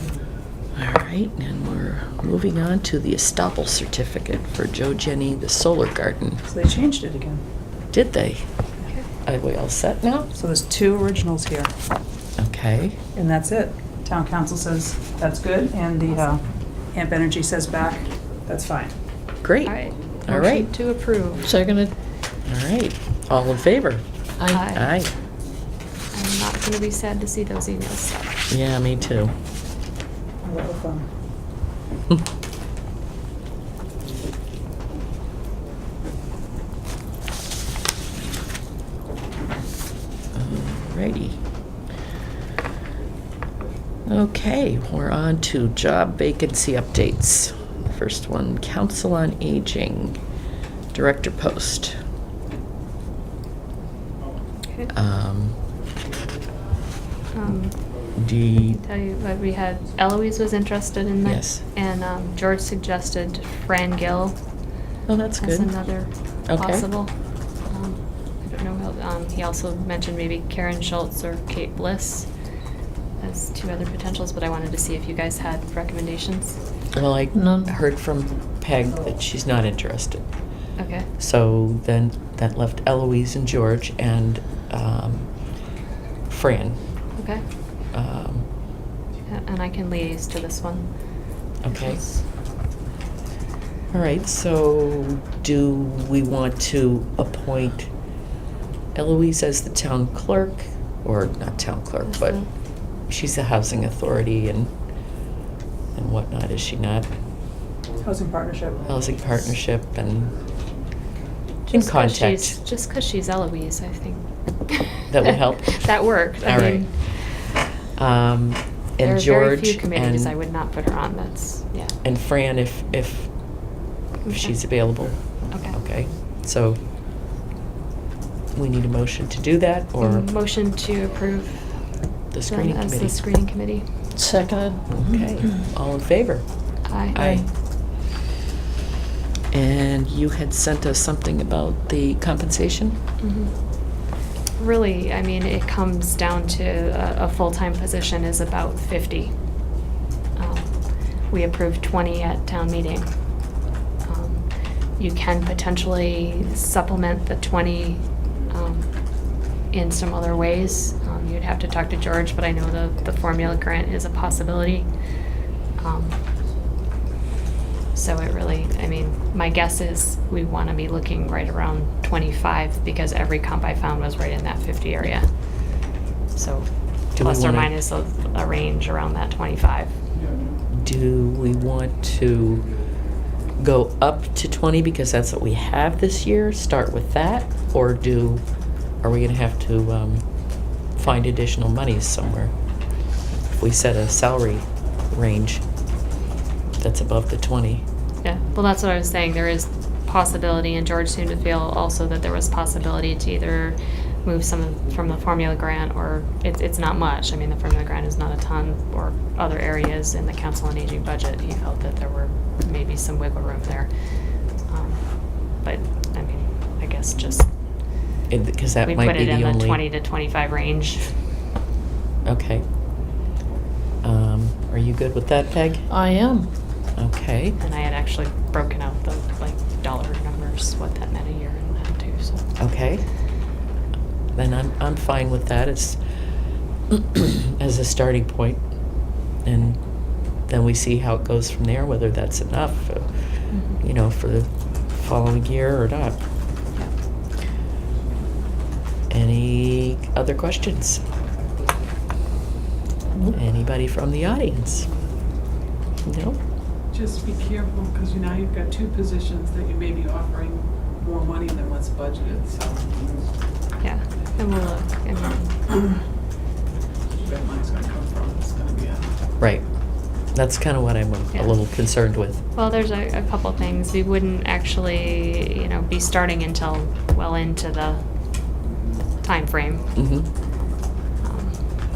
All right, and we're moving on to the estoppel certificate for Joe Jenny, the solar garden. So they changed it again. Did they? Are we all set now? So there's two originals here, Okay. and that's it. Town council says that's good, and the uh, AMP Energy says back, that's fine. Great. All right. All Motion right. to approve. Seconded? All right. All in favor? Aye. Aye. I'm not going to be sad to see those emails. Yeah, me too. A little fun. Alrighty. Okay, we're on to job vacancy updates. First one, Council on Aging, Director Post. Okay. Um, Um, the, Tell you what, we had Eloise was interested in that. Yes. And um, George suggested Fran Gill oh, that's as good. another Okay. possible. Um, I don't know, how- um, he also mentioned maybe Karen Schultz or Kate Bliss as two other potentials, but I wanted to see if you guys had recommendations. Well, I None. heard from Peg that she's not interested. Okay. So then that left Eloise and George and um, Fran. Okay. Um, A- And I can liaise to this one. Okay. All right, so do we want to appoint Eloise as the town clerk? Or not town clerk, but Mhm. she's the housing authority and, and whatnot, is she not? Housing partnership. Housing partnership and in Just 'cause she's- contact. Just because she's Eloise, I think. That would help? That worked. I All right. mean, Um, There are And very few George committees I would and, not put her on, that's, yeah. and Fran if, if if she's available. Okay. Okay, so we need a motion to do that So or Motion to approve the them screening committee? as the screening committee. Mm-hmm. Seconded? Okay, all in favor? Aye. And you had sent us something about the compensation? Mhm. Mm-hmm. Really, I mean, it comes down to a, a full-time position is about 50. Um, We approved 20 at town meeting. Um, You can potentially supplement the 20 um, in some other ways. Um, You'd have to talk to George, but I know the, the formula grant is a possibility. Um, so it really, I mean, my guess is we want to be looking right around 25 because every comp I found was right in that 50 area. So Do we plus or wanna- minus a, a range around that 25. Do we want to go up to 20 because that's what we have this year, start with that? Or do, are we gonna have to um, find additional monies somewhere? If we set a salary range that's above the 20? Yeah, well, that's what I was saying. There is possibility, and George seemed to feel also that there was possibility to either move some of- from the formula grant or it's, it's not much. I mean, the formula grant is not a ton or other areas in the council on aging budget. He felt that there were maybe some wiggle room there. Um, But, I mean, I guess just, Because that we might put be it the in only. the twenty to twenty-five range. Okay. Um, Are you good with that, Peg? I am. Okay. And I had actually broken out the, like, dollar numbers, what that meant a year and that too, so. Okay. Then I'm, I'm fine with that. It's as a starting point. And then we see how it goes from there, whether that's enough, uh, Mm-hmm. you know, for the following year or not. Yeah. Any other questions? Anybody from the audience? No? Just be careful, because now you've got two positions that you may be offering more money than what's budgeted, so Yeah, and we'll look, and then, that money's gonna come from, it's gonna be a. Right. That's kind of what I'm a- a Yeah. little concerned with. well, there's a, a couple things, we wouldn't actually, you know, be starting until well into the timeframe. Mm-hmm. Um,